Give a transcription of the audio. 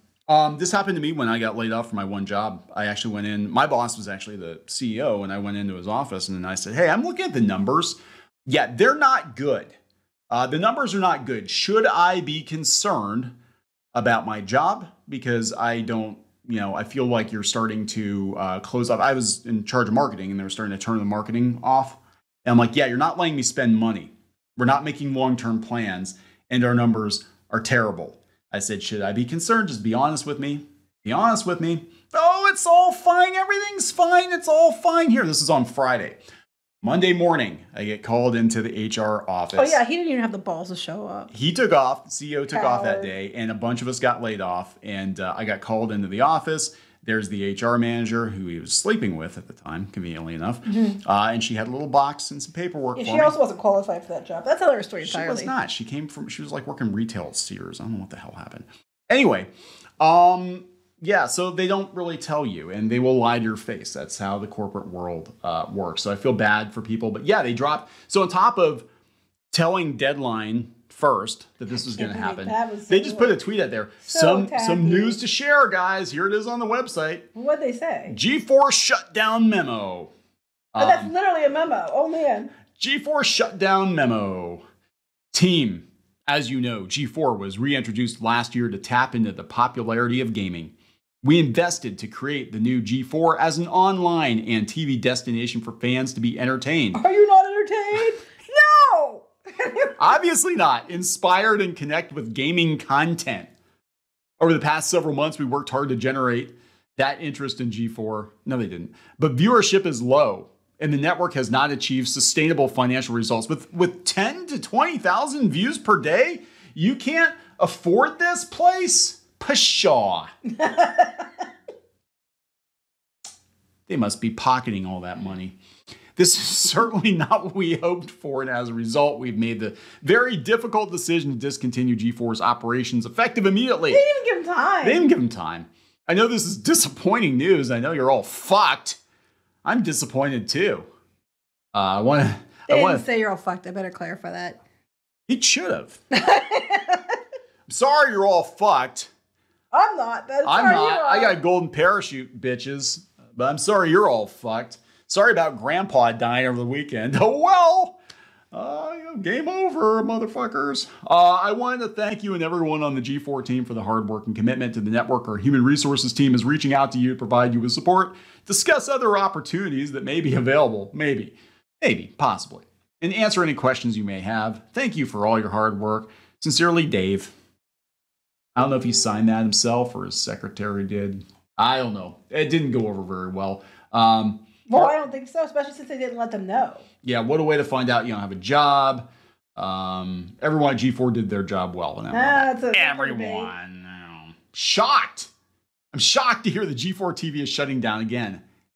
Um, this happened to me when I got laid off from my one job. I actually went in. My boss was actually the CEO, and I went into his office and I said, "Hey, I'm looking at the numbers. Yeah, they're not good. Uh, the numbers are not good. Should I be concerned about my job because I don't?" You know, I feel like you're starting to uh, close off. I was in charge of marketing, and they were starting to turn the marketing off. And I'm like, yeah, you're not letting me spend money. We're not making long term plans, and our numbers are terrible. I said, should I be concerned? Just be honest with me. Be honest with me. Oh, it's all fine. Everything's fine. It's all fine here. This is on Friday. Monday morning, I get called into the HR office. oh yeah, he didn't even have the balls to show up. He took off, CEO took off that day, and a bunch of us got laid off. And uh, I got called into the office. There's the HR manager who he was sleeping with at the time, conveniently enough. Uh, and she had a little box and some paperwork Yeah, she me. also wasn't qualified for that job. That's another story She entirely. was not. She came from. She was like working retail at Sears. I don't know what the hell happened. Anyway, um, yeah. So they don't really tell you, and they will lie to your face. That's how the corporate world uh, works. So I feel bad for people, but yeah, they dropped. So on top of telling Deadline first that this was going to happen, was they so- just put a tweet out there. so some tacky. some news to share, guys. Here it is on the website. What'd they say? G4 shutdown memo. Oh, that's Um, literally a memo. Oh man. G4 shutdown memo. Team, as you know, G4 was reintroduced last year to tap into the popularity of gaming. We invested to create the new G4 as an online and TV destination for fans to be entertained. Are you not entertained? Obviously not. Inspired and connect with gaming content. Over the past several months, we worked hard to generate that interest in G4. No, they didn't. But viewership is low, and the network has not achieved sustainable financial results. With with 10 to 20,000 views per day, you can't afford this place? Pshaw. they must be pocketing all that money. This is certainly not what we hoped for, and as a result, we've made the very difficult decision to discontinue G4's operations effective immediately. They didn't even give him time. They didn't give him time. I know this is disappointing news. I know you're all fucked. I'm disappointed too. Uh, I want to. They I didn't want to. say you're all fucked. I better clarify that. He should have. I'm sorry, you're all fucked. I'm not. That's I'm not. I got a golden parachute, bitches. But I'm sorry, you're all fucked. Sorry about Grandpa dying over the weekend. Well. Uh, game over, motherfuckers. Uh, I wanted to thank you and everyone on the G4 team for the hard work and commitment to the network. Our human resources team is reaching out to you to provide you with support, discuss other opportunities that may be available. Maybe, maybe, possibly, and answer any questions you may have. Thank you for all your hard work. Sincerely, Dave. I don't know if he signed that himself or his secretary did. I don't know. It didn't go over very well. Um, Well, I don't think so, especially since they didn't let them know. yeah, what a way to find out you don't have a job. Um, everyone at G4 did their job well. in that. Ah, that's a everyone. no. Shocked. I'm shocked to hear the G4 TV is shutting down again.